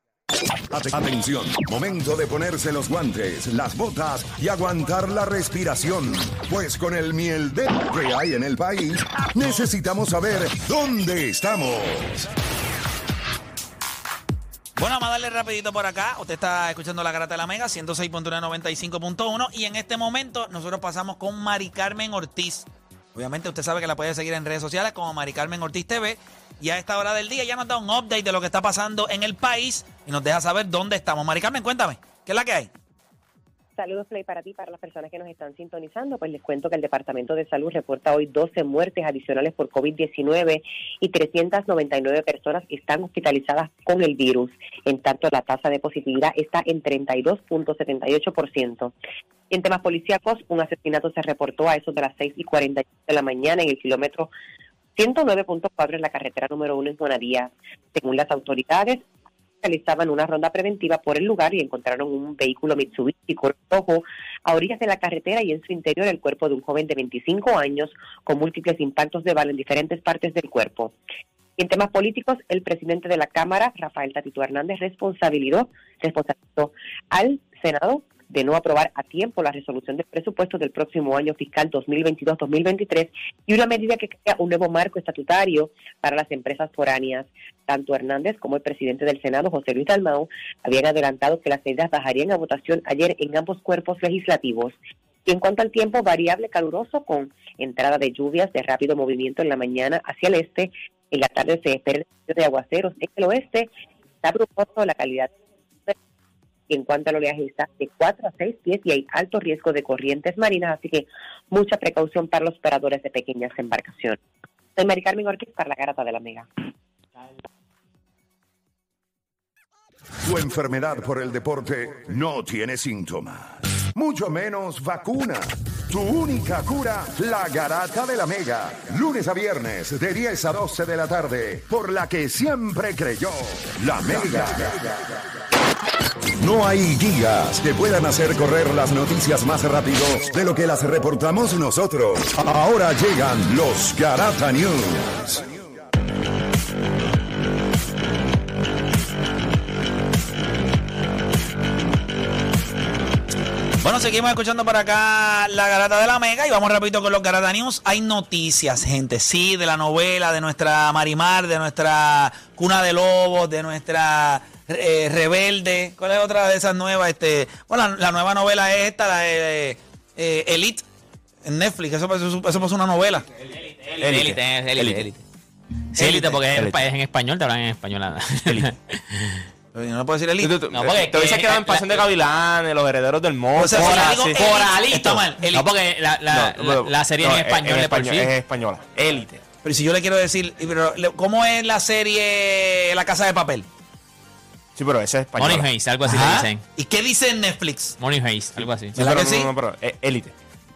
Ate- Atención, momento de ponerse los guantes, las botas y aguantar la respiración. Pues con el miel de que hay en el país, necesitamos saber dónde estamos. Bueno, vamos a darle rapidito por acá. Usted está escuchando La Garata de la Mega, 106.195.1. Y en este momento nosotros pasamos con Mari Carmen Ortiz. Obviamente usted sabe que la puede seguir en redes sociales como Mari Carmen Ortiz TV. Y a esta hora del día ya nos da un update de lo que está pasando en el país y nos deja saber dónde estamos. Mari Carmen, cuéntame, ¿qué es la que hay? Saludos, Play, para ti, para las personas que nos están sintonizando. Pues les cuento que el Departamento de Salud reporta hoy 12 muertes adicionales por COVID-19 y 399 personas están hospitalizadas con el virus. En tanto, la tasa de positividad está en 32.78%. En temas policíacos, un asesinato se reportó a eso de las 6 y 40 de la mañana en el kilómetro 109.4 en la carretera número 1 en Juanadía. Según las autoridades, realizaban una ronda preventiva por el lugar y encontraron un vehículo Mitsubishi color rojo a orillas de la carretera y en su interior el cuerpo de un joven de 25 años con múltiples impactos de bala en diferentes partes del cuerpo. Y en temas políticos, el presidente de la Cámara, Rafael Tatito Hernández, responsabilizó, responsabilizó al Senado de no aprobar a tiempo la resolución del presupuesto del próximo año fiscal 2022-2023 y una medida que crea un nuevo marco estatutario para las empresas foráneas. Tanto Hernández como el presidente del Senado, José Luis Dalmau, habían adelantado que las medidas bajarían a votación ayer en ambos cuerpos legislativos. Y en cuanto al tiempo, variable caluroso con entrada de lluvias de rápido movimiento en la mañana hacia el este. En la tarde se espera de aguaceros en el oeste. Está brumoso la calidad y en cuanto al oleaje está de 4 a 6 pies y hay alto riesgo de corrientes marinas, así que mucha precaución para los operadores de pequeñas embarcaciones. Soy Mari Carmen Ortiz para la Garata de la Mega. Tu enfermedad por el deporte no tiene síntomas, mucho menos vacuna. Tu única cura, la garata de la mega. Lunes a viernes, de 10 a 12 de la tarde, por la que siempre creyó, la mega. No hay guías que puedan hacer correr las noticias más rápido de lo que las reportamos nosotros. Ahora llegan los Garata News. Bueno, seguimos escuchando por acá la garata de la Mega y vamos rapidito con los Garata News. Hay noticias, gente, sí, de la novela, de nuestra Marimar, de nuestra Cuna de Lobos, de nuestra eh, Rebelde. ¿Cuál es otra de esas nuevas? Este, bueno, la, la nueva novela es esta, la de eh, Elite, en Netflix. Eso, eso, eso pasó una novela. Élite, élite, élite. Sí, Sí, élite, porque es en élite. pa- es en español, te hablan en español. nada. Yo no le puedo decir Tú- Elite. tú- No, porque te hubiese que- quedado en la- Pasión de Gavilanes, Los Herederos del Monte. O sea, si Cora- la digo sí. élite, Coralito. está mal, élite. No, porque la, la, No, la- pero- la serie no, es en español, de por sí. Es española. Élite. Pero si yo le quiero decir, y pero, le- ¿cómo es la serie La Casa de Papel? Sí, pero esa es española. Money Heist, algo así Ajá. le Pues dicen. ¿Y qué dice en Netflix? Money Heist, algo así. Sí, ¿Verdad pero que no, sí? no, pero eh, élite.